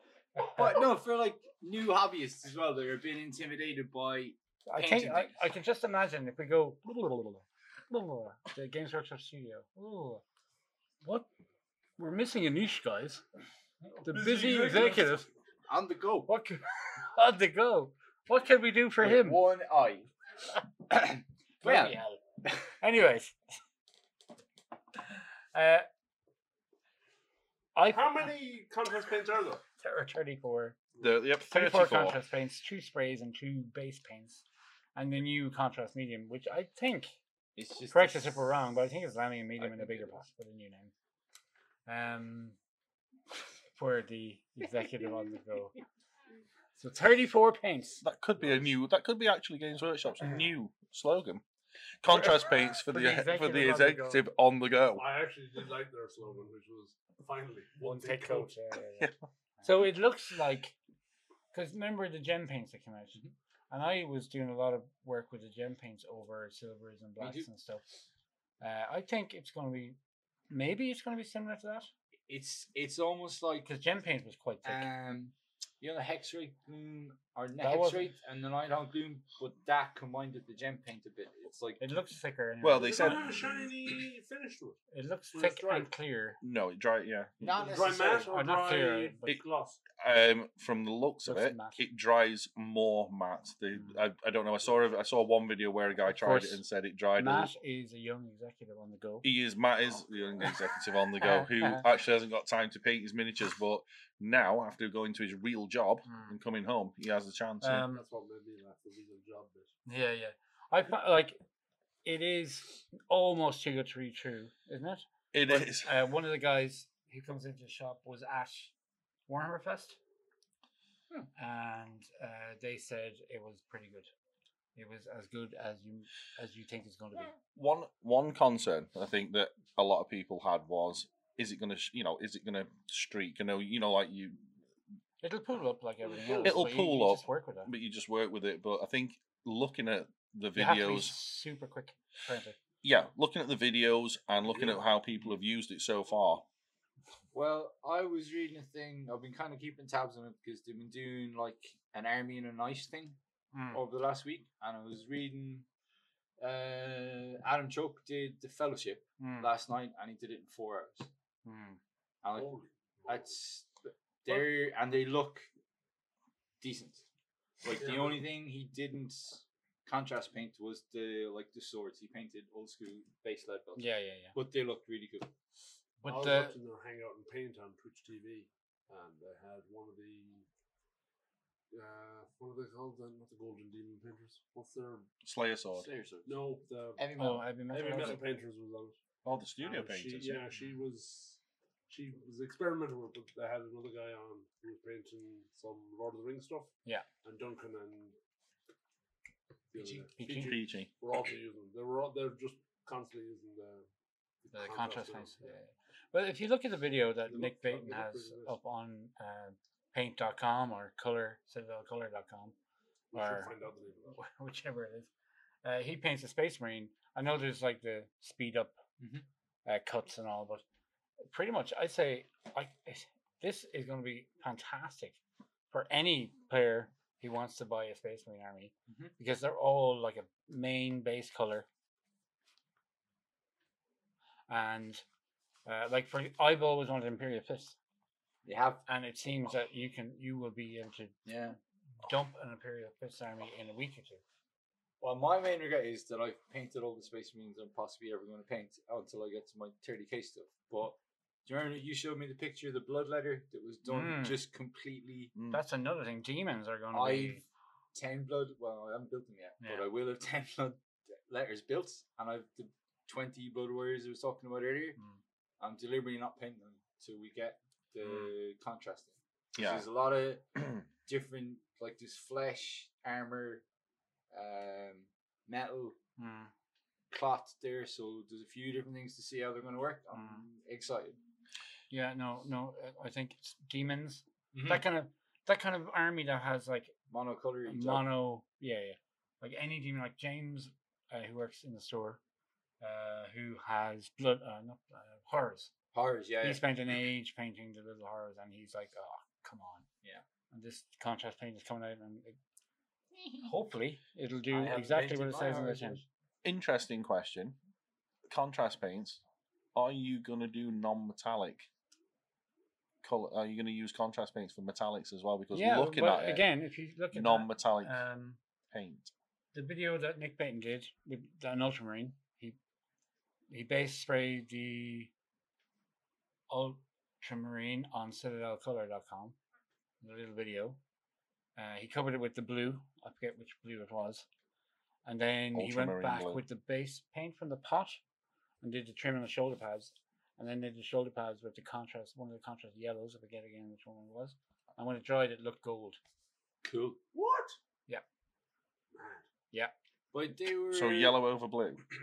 But no, for like new hobbyists as well, they're being intimidated by I painting can I, things. I can just imagine if we go the Games Workshop studio. Ooh. What? We're missing a niche, guys. The busy, Busy executive. executives. on the go. What? Can, on the go. What can we do for with him? One eye. Bloody yeah. hell. Anyways, uh, I How many contrast paints are there? there are 34, The, yep, 34 34. contrast paints, two sprays, and two base paints, and the new contrast medium, which I think It's just correct a us if we're wrong, but I think it's landing a medium I and a think bigger it pot with a new name. Um, for the executive on the go. So 34 paints. That could be a new. That could be actually Games Workshop's new slogan. Contrast paints for Mm. For the the e- for the executive on the go. executive on the go. I actually did like their slogan, which was finally One take coach. yeah, yeah, yeah. So it looks like, because remember the gem paints that came out? And I was doing a lot of work with the gem paints over silvers and blacks too. and stuff. Uh, I think it's going to be, maybe it's going to be similar to that. It's it's almost like Because gem paint was quite thick. um, you know, the hex rate gloom or the That hex wasn't- rate and the nighthound gloom, but that combined with the gem paint a bit, it's like it looks thicker. Anyway. Well, they It's said got a shiny finish to it. it looks when it's thick dried. and clear. no, it dry. Yeah, Mm. not Dry necessarily. matte or I'm not dry clear, but- gloss? um, from the looks of Looks it, matte. it dries more matte. The, I, I don't know. I saw a- I saw one video where a guy Of tried it course, and said it dried. a l- Matt is a young executive on the go. He is Matt is the young executive on the Oh, go who actually hasn't got time to paint his miniatures, but now after going to his real job Mm. and coming home, he has the chance. yeah. Um, That's what made me laugh. The legal job bit. yeah, yeah. I fi- like it is almost too good to be true, isn't it? It But, is. Uh, one of the guys who comes into the shop was at Warhammer Fest, Hmm. and uh, they said it was pretty good. It was as good as you as you think it's going to be. one one concern I think that a lot of people had was is it going to you know is it going to streak? You know you know like you It'll pull up like everything else. It'll but you- pull you just up, work with that. but you just work with it. But I think looking at the You have to be videos, super quick. Apparently. yeah, looking at the videos and looking at how people have used it so far, Well, I was reading a thing. I've been kind of keeping tabs on it because they've been doing like an army and a nice thing Hmm, Oh, over the last week, and I was reading. Uh, Adam Choke did the fellowship Mm, last night, and he did it in four hours. mm. And like, Holy That's they and they look decent. Like the Yeah. only thing he didn't contrast paint was the like the swords. He painted old school base lead belt. Yeah, yeah, yeah. But they looked really good. I But was the watching their hangout and paint on Twitch TV, and they had one of the uh, what are they called? Then not the Golden Demon Painters. What's their Slayer Sword, Slayer swords. no? The Heavy metal. oh, heavy metal. Heavy was Metal it? Painters was on it. oh the studio And painters, She, yeah, she was. She was experimenting with it. They had another guy on who was painting some Lord of the Rings stuff. Yeah. And Duncan and. the Peachy. other guy, Peachy. Peachy peachy. Were also using. They were. all- They're just constantly using the. the contrast now. lines. Yeah. But if you look at the video that They Nick look- they Baton look has really nice. up on uh, paint.com or color citadelcolor.com, We should Or- find out the name of that. wh- whichever it is, uh, he paints a space marine. I know there's like the speed up Mhm. uh, cuts and all, but pretty much I'd say I, it's- this is going to be fantastic for any player who wants to buy a space marine army Mhm. because they're all like a main base color. And uh, like for I've always wanted Imperial Fist, They have and it seems that you can you will be able to yeah. dump an Imperial Fist Army in a week or two. Well, my main regret is that I've painted all the Space Marines I'm possibly ever going to paint until I get to my 30k stuff. But do you remember you showed me the picture of the bloodletter that was done Mm. just completely? That's another thing. Demons are going to I've be. ten blood. Well, I haven't built them yet, Yeah. but I will have ten blood letters built, and I've the 20 blood warriors I was talking about earlier. Mm. I'm deliberately not painting them till we get the contrasting. 'Cause Yeah. There's a lot of different like this flesh armor um metal Mm. cloth there so there's a few different things to see how they're going to work i'm excited Yeah, no, no. uh, I think it's demons. Mhm. That kind of that kind of army that has like monocolor a each up. mono. Yeah, yeah. Like any demon, like James, uh, who works in the store, uh, who has blood, uh, not uh, horrors. horrors yeah, He yeah. spent an age painting the little horrors, and he's like, oh, come on. Yeah. And this contrast paint is coming out, and it, hopefully it'll do haven't exactly painted what it my says on the horrors tin. yet. Interesting question. Contrast paints. Are you gonna do non-metallic? Color, are you going to use contrast paints for metallics as well? Because Yeah, looking well, at it, again, if you look at that, non-metallic um, paint. the video that Nick Baton did with an ultramarine, he he base sprayed the ultramarine on citadelcolor.com. The little video. Uh, he covered it with the blue. I forget which blue it was. And then he went Ultramarine back blue. with the base paint from the pot and did the trim on the shoulder pads. And then did the shoulder pads with the contrast, one of the contrast yellows. I forget again which one it was. And when it dried, it looked gold. Cool. what Yeah. Man. Yeah. but they were So yellow over blue